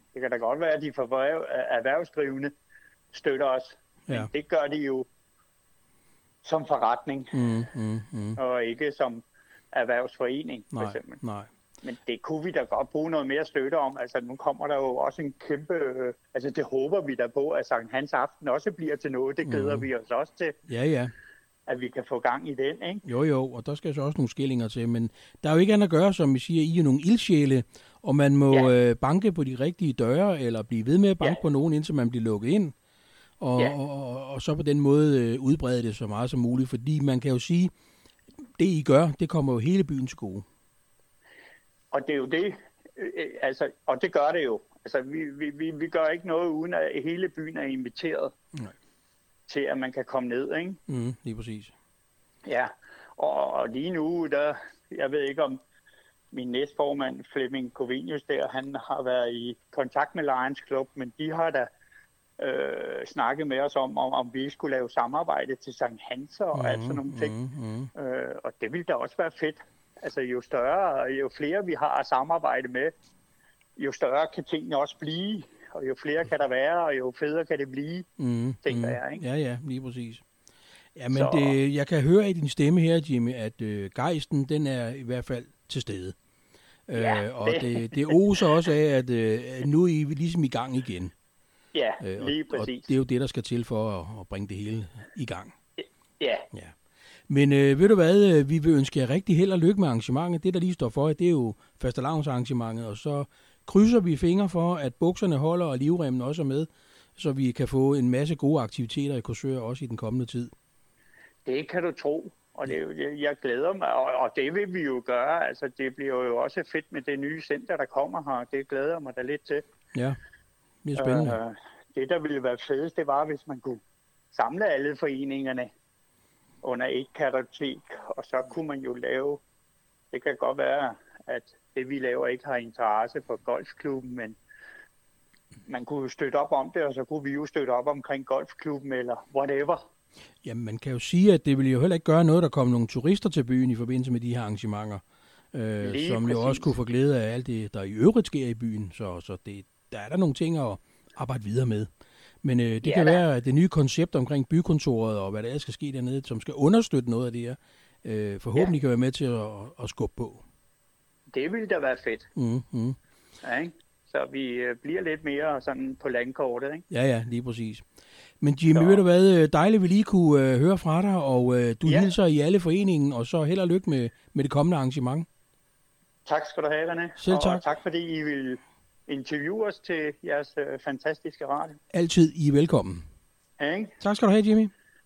Det kan da godt være, at de forværv- erhvervsdrivende støtter os. Ja. Men det gør de jo som forretning, Mm, mm, mm. og ikke som erhvervsforening, for Nej, eksempel. nej. Men det kunne vi da godt bruge noget mere støtte om. Altså, nu kommer der jo også en kæmpe... Øh, altså, det håber vi da på, at Sankt Hans Aften også bliver til noget. Det glæder Mhm. mm. vi os også til, Ja, ja. at vi kan få gang i den, ikke? Jo, jo, og der skal så også nogle skillinger til, men der er jo ikke andet at gøre, som I siger, I er jo nogle ildsjæle, og man må ja. Ja. øh, banke på de rigtige døre, eller blive ved med at banke ja. Ja. på nogen, indtil man bliver lukket ind, og, ja. Ja. og, og, og så på den måde øh, udbrede det så meget som muligt, fordi man kan jo sige, det I gør, det kommer jo hele byen til gode. Og det er jo det, øh, øh, altså, og det gør det jo. Altså, vi, vi, vi, vi gør ikke noget, uden at hele byen er inviteret Nej. til, at man kan komme ned, ikke? Mm, lige præcis. Ja, og, og lige nu, der, jeg ved ikke om min næstformand Flemming Covinius der, han har været i kontakt med Lions Club, men de har da øh, snakket med os om, om, om vi skulle lave samarbejde til Sankt Hans Mhm, og mm, alt sådan nogle ting. Mm, mm. Øh, og det ville da også være fedt. Altså jo større, jo flere vi har at samarbejde med, jo større kan tingene også blive, og jo flere kan der være, og jo federe kan det blive. Mm, tænker mm. jeg, ikke? Ja, ja, lige præcis. Ja, men Så- det, jeg kan høre i din stemme her, Jimmy, at øh, gejsten, den er i hvert fald til stede. Ja, øh, og det- det, det oser også af, at øh, at nu er I ligesom i gang igen. Ja, Øh, lige og, og præcis. det er jo det, der skal til for at, at bringe det hele i gang. Ja, Ja. Men øh, ved du hvad, øh, vi vil ønske jer rigtig held og lykke med arrangementet. Det, der lige står for jer, det er jo fastelavnsarrangementet, og så krydser vi fingre for, at bukserne holder og livremmen også er med, så vi kan få en masse gode aktiviteter i Korsør også i den kommende tid. det kan du tro. Og det, er jo- det- jeg glæder mig, og, og det vil vi jo gøre. Altså, det bliver jo også fedt med det nye center, der kommer her. og Det glæder jeg mig da lidt til. Ja, det er spændende. Øh, det, der ville være fedest, det var, hvis man kunne samle alle foreningerne under et kartotek, og så kunne man jo lave, det kan godt være, at det vi laver ikke har interesse for golfklubben, men man kunne jo støtte op om det, og så kunne vi jo støtte op omkring golfklubben eller whatever. Jamen, man kan jo sige, at det ville jo heller ikke gøre noget, at der kom nogle turister til byen i forbindelse med de her arrangementer, øh, Lige som jo præcis. også kunne få glæde af alt det, der i øvrigt sker i byen. Så, så det, der er der nogle ting at arbejde videre med. Men øh, det Ja, kan da. være, at det nye koncept omkring bykontoret og hvad der ellers skal ske dernede, som skal understøtte noget af det her, øh, forhåbentlig ja. kan være med til at, at skubbe på. Det ville da være fedt, Mm, mm. ja, ikke? Så vi øh, bliver lidt mere sådan på landkortet, ikke? Ja, ja, lige præcis. Men Jimmy, Så- ved du hvad, øh, dejligt vi lige kunne øh, høre fra dig, og øh, du ja. Ja. hilser i alle foreningen, og så held og lykke med, med det kommende arrangement. Tak skal du have, René. Selv tak. Og tak fordi I vil interviewe os til jeres øh, fantastiske radio. Altid, I er velkommen. Ja, ikke? Tak skal du have, Jimmy.